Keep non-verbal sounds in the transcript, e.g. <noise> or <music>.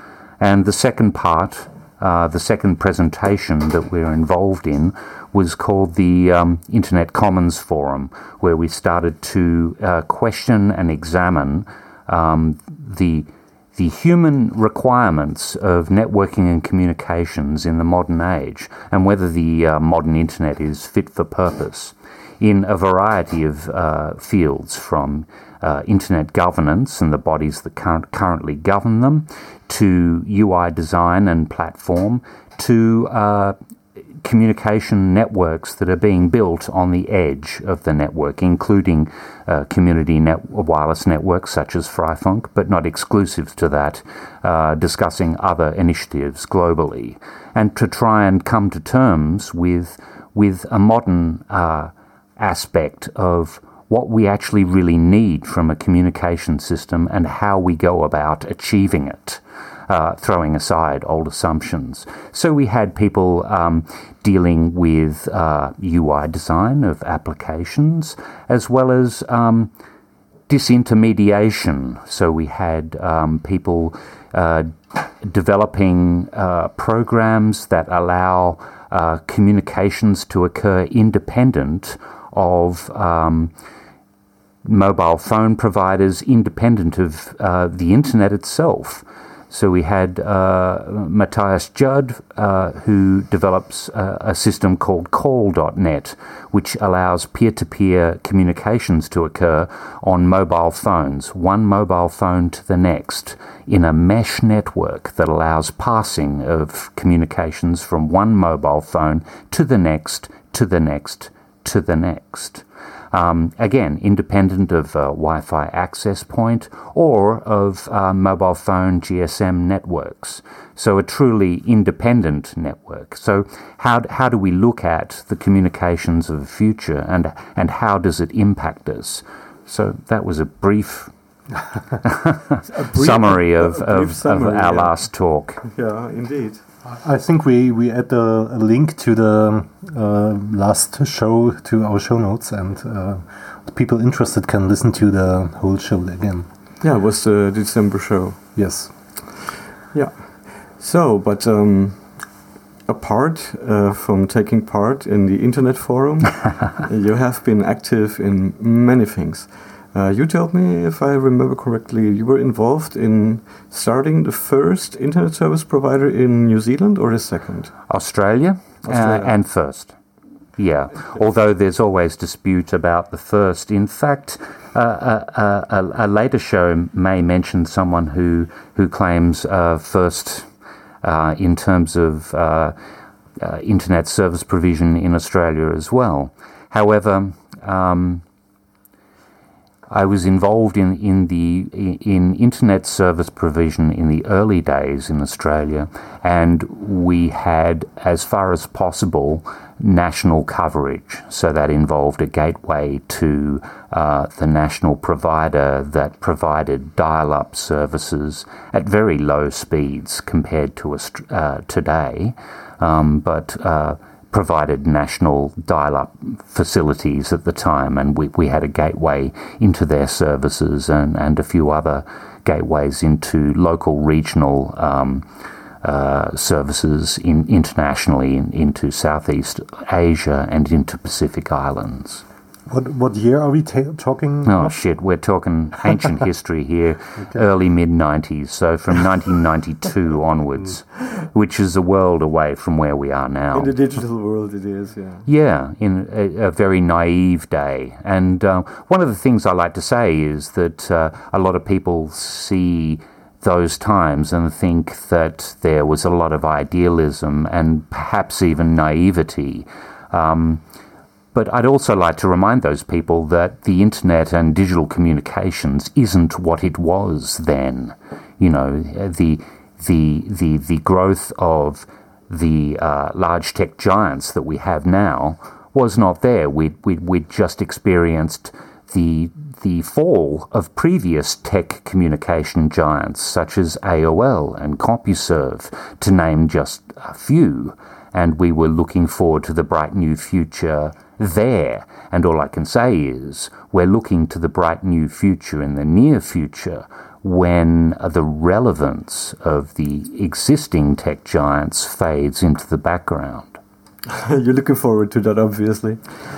and the second part, uh, the second presentation that we're involved in, was called the um, Internet Commons Forum, where we started to uh, question and examine um, the the human requirements of networking and communications in the modern age, and whether the uh, modern internet is fit for purpose in a variety of uh, fields, from uh, internet governance and the bodies that cur- currently govern them, to UI design and platform, to uh, communication networks that are being built on the edge of the network, including uh, community net- wireless networks such as Freifunk, but not exclusive to that, uh, discussing other initiatives globally, and to try and come to terms with, with a modern uh, aspect of what we actually really need from a communication system and how we go about achieving it uh, throwing aside old assumptions. So we had people um, dealing with uh, UI design of applications as well as um, disintermediation. So we had um, people uh, developing uh, programs that allow uh, communications to occur independent of um, mobile phone providers, independent of uh, the internet itself. So we had uh, Matthias Jud, uh, who develops uh, a system called qaul.net, which allows peer to peer communications to occur on mobile phones, one mobile phone to the next, in a mesh network that allows passing of communications from one mobile phone to the next, to the next, to the next. Um, again, independent of uh, Wi Fi access point or of uh, mobile phone GSM networks. So, a truly independent network. So, how, how do we look at the communications of the future and, and how does it impact us? So, that was a brief <laughs> A brief- summary of, brief of, summary, of our yeah. last talk. Yeah, indeed. I think we, we add a, a link to the uh, last show to our show notes, and uh, people interested can listen to the whole show again. Yeah, it was the December show. Yes. Yeah. So, but um, apart uh, from taking part in the Internet Forum, <laughs> you have been active in many things. Uh, you told me, if I remember correctly, you were involved in starting the first internet service provider in New Zealand or the second? Australia, Australia. and first. Yeah, although there's always dispute about the first. In fact, uh, a, a, a later show may mention someone who who claims uh, first uh, in terms of uh, uh, internet service provision in Australia as well. However, um, I was involved in, in the in internet service provision in the early days in Australia, and we had, as far as possible, national coverage. So that involved a gateway to uh, the national provider that provided dial-up services at very low speeds compared to uh, today, um, but uh, provided national dial up facilities at the time, and we, we had a gateway into their services and, and a few other gateways into local regional um, uh, services in, internationally in, into Southeast Asia and into Pacific Islands. What what year are we ta- talking? Oh shit, we're talking <laughs> ancient history here, okay. early mid '90s. So from 1992 <laughs> onwards, which is a world away from where we are now. In the digital world, it is. Yeah. Yeah, in a, a very naive day. And uh, one of the things I like to say is that uh, a lot of people see those times and think that there was a lot of idealism and perhaps even naivety. Um, but I'd also like to remind those people that the internet and digital communications isn't what it was then. You know, the the the the growth of the uh, large tech giants that we have now was not there. We'd, we'd, we'd just experienced the the fall of previous tech communication giants such as AOL and CompuServe, to name just a few. And we were looking forward to the bright new future there. And all I can say is we're looking to the bright new future in the near future when the relevance of the existing tech giants fades into the background. <laughs> You're looking forward to that, obviously.